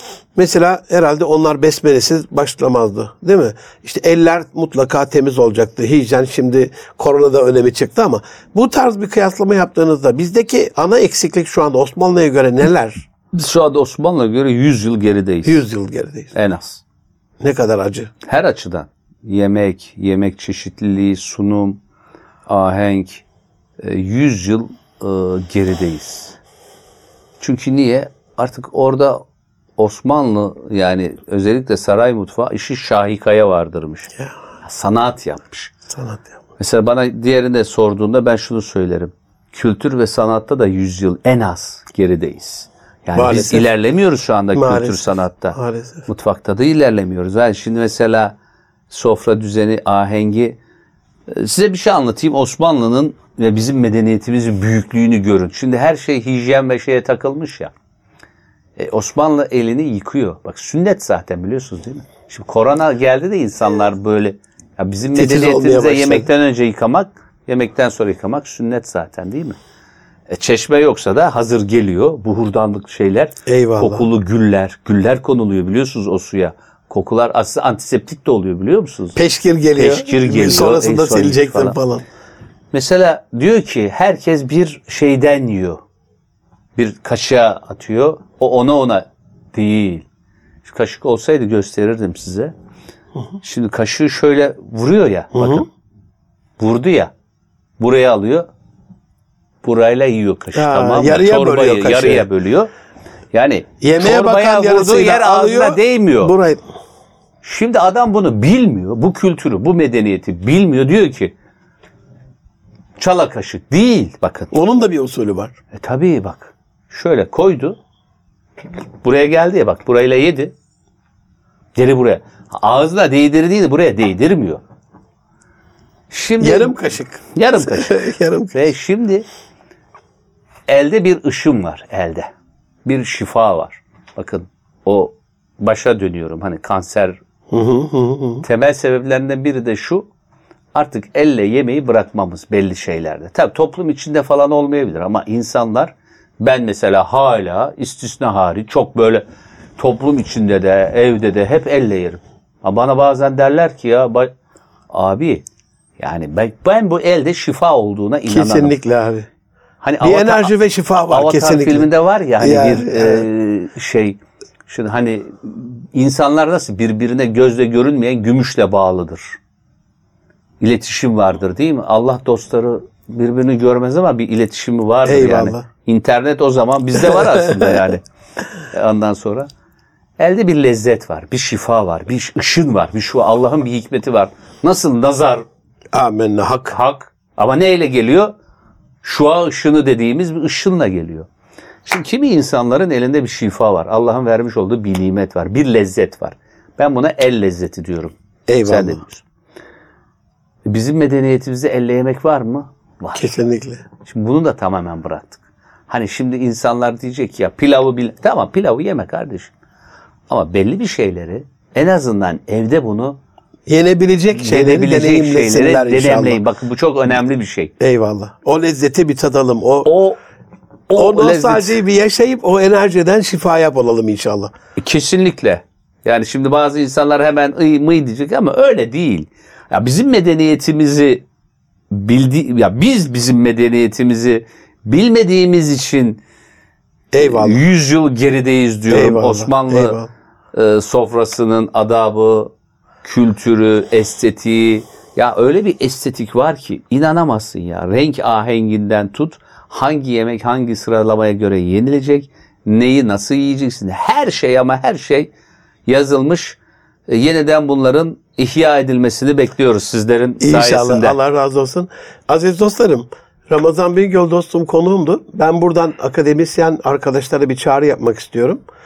mesela herhalde onlar besmelesiz başlamazdı değil mi? İşte eller mutlaka temiz olacaktı. Hijyen şimdi koronada önemi çıktı ama bu tarz bir kıyaslama yaptığınızda bizdeki ana eksiklik şu anda Osmanlı'ya göre neler? Biz şu anda Osmanlı'ya göre 100 yıl gerideyiz. 100 yıl gerideyiz. En az. Ne kadar acı. Her açıdan. Yemek, yemek çeşitliliği, sunum, ahenk. e, 100 yıl e, gerideyiz. Çünkü niye? Artık orada Osmanlı yani özellikle saray mutfağı işi şahikaya vardırmış. Ya. Sanat yapmış. Sanat ya. Mesela bana diğerinde sorduğunda ben şunu söylerim. Kültür ve sanatta da 100 yıl en az gerideyiz. Yani Maalesef. biz ilerlemiyoruz şu anda Maalesef. kültür sanatta. Maalesef. Mutfakta da ilerlemiyoruz. Yani şimdi mesela sofra düzeni, ahengi Ee, Size bir şey anlatayım. Osmanlı'nın ve bizim medeniyetimizin büyüklüğünü görün. Şimdi her şey hijyen ve şeye takılmış ya. E, Osmanlı elini yıkıyor. Bak sünnet zaten biliyorsunuz değil mi? Şimdi korona geldi de insanlar böyle ya bizim Titiz başladı. yemekten önce yıkamak, yemekten sonra yıkamak sünnet zaten değil mi? E, çeşme yoksa da hazır geliyor. Buhurdanlık şeyler. Eyvallah. Kokulu güller. Güller konuluyor biliyorsunuz o suya. Kokular aslında antiseptik de oluyor biliyor musunuz? Peşkir geliyor. Peşkir geliyor, Sonrasında silecektir falan. falan. Mesela diyor ki herkes bir şeyden yiyor. Bir kaşığa atıyor. O ona ona değil. Şu kaşık olsaydı gösterirdim size. Şimdi kaşığı şöyle vuruyor ya. Bakın. Vurdu ya. Buraya alıyor. Burayla yiyor kaşığı. Ha, tamam mı? yarıya Çorbayı bölüyor kaşığı. yarıya bölüyor. Yani Yemeğe bakan vurduğu yer ağzına alıyor. değmiyor. Burayı Şimdi adam bunu bilmiyor. Bu kültürü, bu medeniyeti bilmiyor. Diyor ki çala kaşık değil. Bakın. onun da bir usulü var. E tabii bak. Şöyle koydu. Buraya geldi ya bak. Burayla yedi. Geri buraya. Ağzına değdirdiğini buraya değdirmiyor. Şimdi Yarım kaşık. yarım kaşık. Yarım kaşık. Ve şimdi elde bir ışın var elde. Bir şifa var. Bakın o başa dönüyorum. Hani kanser temel sebeplerinden biri de şu. Artık elle yemeği bırakmamız belli şeylerde. Tabii toplum içinde falan olmayabilir ama insanlar ben mesela hala istisna hariç çok böyle toplum içinde de evde de hep elle yerim. Ama bana bazen derler ki ya abi yani ben, ben bu elde şifa olduğuna inanırım. Kesinlikle abi. Hani Bir enerji ve şifa var Avatar kesinlikle. filminde var ya hani Yani, bir e, şey şimdi hani insanlar nasıl birbirine gözle görünmeyen gümüşle bağlıdır. İletişim vardır değil mi? Allah dostları birbirini görmez ama bir iletişimi vardır yani. Eyvallah. İnternet o zaman bizde var aslında yani. Ondan sonra elde bir lezzet var, bir şifa var, bir ışın var, bir şu Allah'ın bir hikmeti var. Nasıl nazar Amenna hak. hak ama neyle geliyor? Şua ışını dediğimiz bir ışınla geliyor. Şimdi kimi insanların elinde bir şifa var. Allah'ın vermiş olduğu bir nimet var. Bir lezzet var. Ben buna el lezzeti diyorum. Eyvallah. Sen de diyorsun. Bizim medeniyetimizde elle yemek var mı? Var. Kesinlikle. Şimdi bunu da tamamen bıraktık. Hani şimdi insanlar diyecek ki ya pilavı bil tamam pilavı yeme kardeşim. Ama belli bir şeyleri en azından evde bunu Yenebilecek şeyleri yenebilecek deneyimlesinler şeyleri inşallah. deneyimleyin. Bakın bu çok önemli bir şey. Eyvallah. O lezzeti bir tadalım. O, O o, o nostaljiyi bir yaşayıp o enerjiden şifaya bulalım inşallah. Kesinlikle. Yani şimdi bazı insanlar hemen ıy mıy diyecek ama öyle değil. Ya bizim medeniyetimizi bildi ya biz bizim medeniyetimizi bilmediğimiz için Eyvallah. 100 yıl gerideyiz diyorum. Eyvallah, Osmanlı eyvallah. e, sofrasının adabı, kültürü, estetiği ya öyle bir estetik var ki inanamazsın ya. Renk ahenginden tut hangi yemek hangi sıralamaya göre yenilecek, neyi nasıl yiyeceksin. Her şey ama her şey yazılmış. E, yeniden bunların ihya edilmesini bekliyoruz sizlerin İnşallah. sayesinde. Allah razı olsun. Aziz dostlarım, Ramazan Bingöl dostum konuğumdu. Ben buradan akademisyen arkadaşlara bir çağrı yapmak istiyorum.